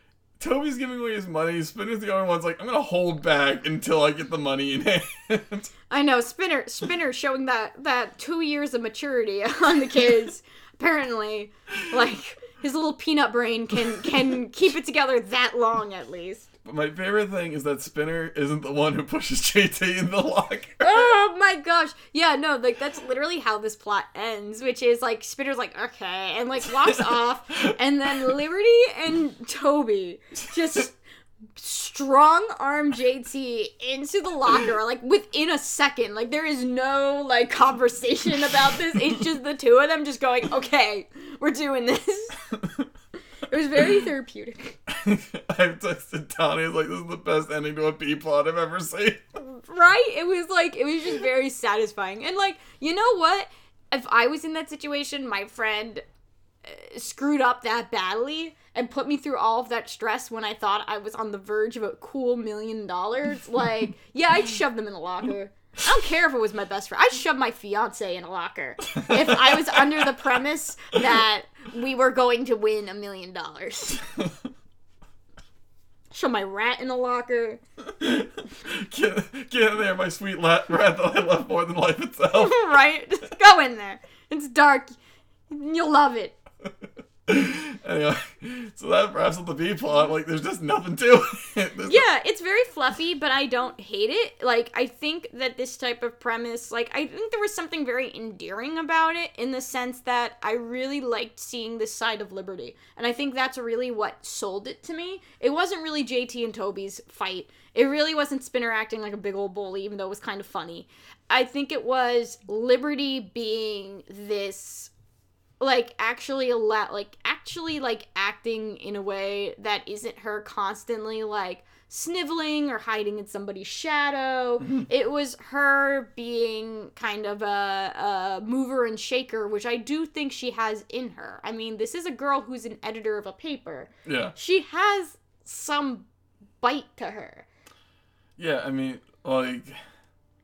Toby's giving away his money. Spinner's the only one's like, "I'm gonna hold back until I get the money in hand." I know Spinner Spinner showing that that two years of maturity on the kids. Apparently, like his little peanut brain can can keep it together that long at least. but my favorite thing is that Spinner isn't the one who pushes JT in the locker. Oh my gosh. Yeah, no, like that's literally how this plot ends, which is like Spinner's like, okay, and like walks off, and then Liberty and Toby just strong arm JT into the locker, like within a second. Like there is no like conversation about this. It's just the two of them just going, okay, we're doing this. It was very therapeutic. I've texted Tony. Like this is the best ending to a B plot I've ever seen. right? It was like it was just very satisfying. And like, you know what? If I was in that situation, my friend uh, screwed up that badly and put me through all of that stress when I thought I was on the verge of a cool million dollars. Like, yeah, I'd shove them in a locker. I don't care if it was my best friend. I'd shove my fiance in a locker if I was under the premise that we were going to win a million dollars. Shove my rat in a locker. Get, get in there, my sweet rat that I love more than life itself. right? Just go in there. It's dark. You'll love it. anyway, so that wraps up the B plot. Like, there's just nothing to it. There's Yeah, it's very fluffy, but I don't hate it. Like, I think that this type of premise, like, I think there was something very endearing about it in the sense that I really liked seeing this side of Liberty. And I think that's really what sold it to me. It wasn't really JT and Toby's fight. It really wasn't Spinner acting like a big old bully, even though it was kind of funny. I think it was Liberty being this like actually a lot like actually like acting in a way that isn't her constantly like sniveling or hiding in somebody's shadow it was her being kind of a, a mover and shaker which i do think she has in her i mean this is a girl who's an editor of a paper yeah, she has some bite to her yeah. I mean, like,